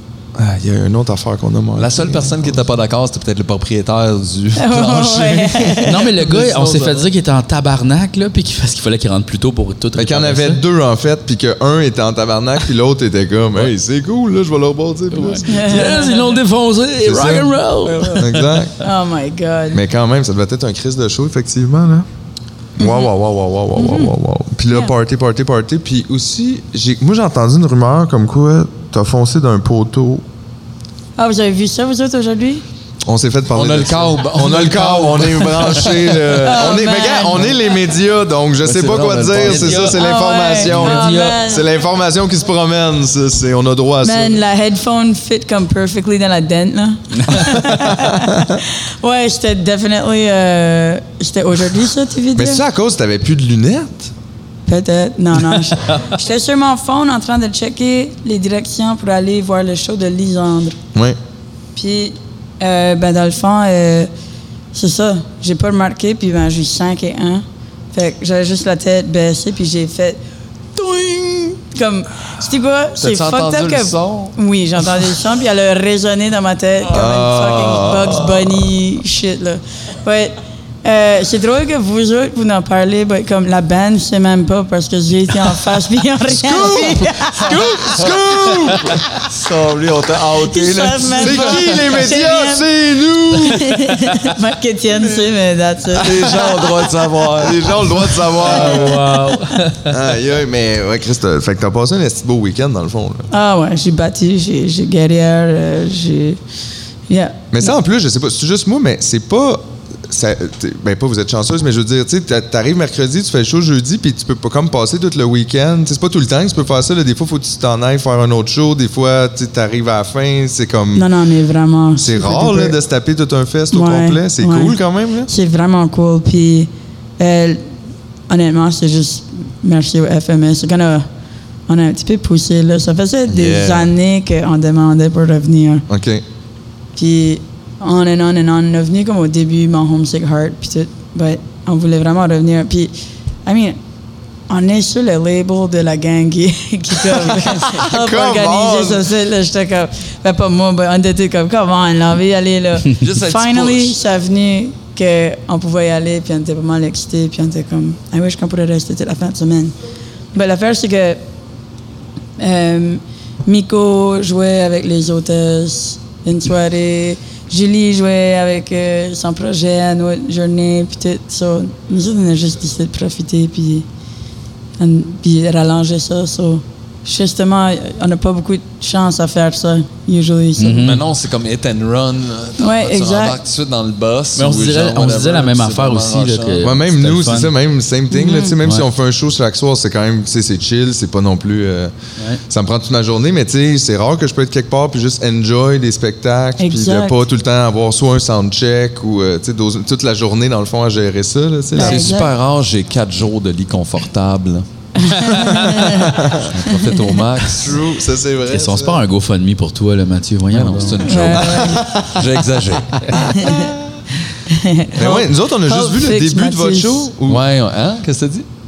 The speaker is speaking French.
Ah, il y a une autre affaire qu'on a manquée. La seule personne qui n'était pas d'accord, c'était peut-être le propriétaire du Ah, Ouais. plancher. Non, mais le gars, on s'est fait euh, Bizarre. dire qu'il était en tabarnak, là, puis qu'il parce qu'il fallait qu'il rentre plus tôt pour tout Fait qu'il y en réparer avait ça. deux, en fait, puis que un était en tabarnak, puis l'autre était comme, hey, c'est cool, là, je vais le rebondir. puis là, Yes, ils l'ont défoncé! Rock ça. and roll! Exact. Oh my God. Mais quand même, ça devait être un crise de show, effectivement, là. Mhm. Wow, wow, wow, wow, wow, wow, wow, wow, wow. Puis là, Yeah. party, party, party. Puis aussi, j'ai- moi, j'ai entendu une rumeur comme quoi t'as foncé d'un poteau. Ah, vous avez vu ça, vous autres, aujourd'hui? On s'est fait parler. On a de le ben, ça. câble. On a le câble. On est branché. on est, mais Oh, man. gars, on est les médias, donc je sais Ben, c'est pas vrai, on quoi a le dire. bon C'est média. ça, c'est Ah ouais. l'information. Ah, man. c'est l'information qui se promène. ça, c'est- on a droit à ça. Man, la headphone fit comme perfectly dans la dent, là. ouais, j'étais definitely. euh, j'étais aujourd'hui, ça, tu veux Mais dire? c'est à cause que t'avais plus de lunettes? Peut-être. Non, non. j- J'étais sur mon phone en train de checker les directions pour aller voir le show de Lisandre. Oui. Puis, euh, ben, dans le fond, euh, c'est ça. J'ai pas remarqué, puis ben, j'ai eu 5 et 1. Fait que j'avais juste la tête baissée, puis j'ai fait. Toing! Comme, c'était quoi? C'est T'as-tu entendu le son? Oui, j'ai entendu le son, puis elle a résonné dans ma tête comme Ah. une fucking Bugs Bunny shit, là. Ouais. Euh, c'est drôle que vous autres, vous en parlez, mais comme la band, je sais même pas parce que j'ai été en face, puis ils ont rien vu. Semblé, on t'a outé, Ils là. savent même C'est pas. qui les C'est médias? rien. C'est nous! Marc Etienne, c'est, mais that's it. Les gens ont le droit de savoir. Ah. Les gens ont le droit de savoir. Wow. Aïe, aïe, mais ouais, Chris, t'as- fait que t'as passé un esti beau week-end dans le fond. là. Ah ouais, j'ai battu, j'ai j'ai guerrière, euh, j'ai. Yeah. Mais ça, en plus, je sais pas, c'est juste moi, mais c'est pas. ça- t'es- ben pas vous êtes chanceuse, mais je veux dire, tu sais, t'a- t'arrives mercredi, tu fais le show jeudi, puis tu peux pas comme passer tout le week-end. Tu sais, C'est pas tout le temps que tu peux faire ça. là. Des fois, faut que tu t'en ailles faire un autre show. Des fois, tu sais, t'arrives à la fin. C'est comme. Non, non, mais vraiment. C'est super rare là, duper. de se taper tout un fest au Ouais, complet. C'est ouais. cool quand même. Là. C'est vraiment cool. Puis, euh, honnêtement, c'est juste merci au FMS. C'est qu'on a- on a un petit peu poussé. Là. Ça faisait des Yeah. années qu'on demandait pour revenir. OK. Puis, on and on and on. On est revenu comme au début, mon Homesick Heart, puis tout. But on voulait vraiment revenir. Puis, I mean, on est sur le label de la gang qui, qui comme, Come a organisé on! ça. c'est- Là, j'étais comme, ben pas moi, ben on était comme, comment on a envie d'aller là. Juste un petit Finally, push. c'est venu qu'on pouvait y aller, puis on était vraiment excités, puis on était comme, I wish qu'on pourrait rester toute la fin de semaine. Ben, l'affaire, c'est que euh, Miko jouait avec les hôtesses une soirée. Julie jouait avec euh, son projet une autre journée. Puis tout. So, nous autres, on a juste décidé de profiter puis, on- puis rallonger ça. So, justement, on n'a pas beaucoup de chance à faire ça, Euh, usually. so. Mhm. Mais non, Mm-hmm. c'est comme hit and run. là. T'en- Ouais, tu exact. embarques tout de suite dans le boss. Mais on ou se dirait- genre on se whatever, disait la même puis c'est affaire vraiment hein. aussi, là, rushant. que- Ouais, même C'était nous, le c'est fun. Mm-hmm. ça, même same thing. là, tu sais, même si Ouais. on fait un show chaque soir, c'est quand même, tu sais, c'est chill, c'est pas non plus. euh, Ça me prend toute ma journée, mais tu sais, c'est rare que je peux être quelque part puis juste enjoy des spectacles, puis de Exact. pas tout le temps avoir soit un soundcheck ou euh, tu sais, dose- toute la journée dans le fond à gérer ça. là, tu sais, C'est Ouais. super rare, j'ai quatre jours de lit confortable. J'en profite au max. True, ça c'est vrai. Et si on se ça. part un GoFundMe pour toi, là, Mathieu, voyons. Non, donc. c'est une Ouais, joke. ouais. J'exagère. Mais Ben ouais, nous autres, on a juste Pulp vu le Fiction, début de votre Mathis. show. ou- Ouais, on- hein? Qu'est-ce que t'as dit?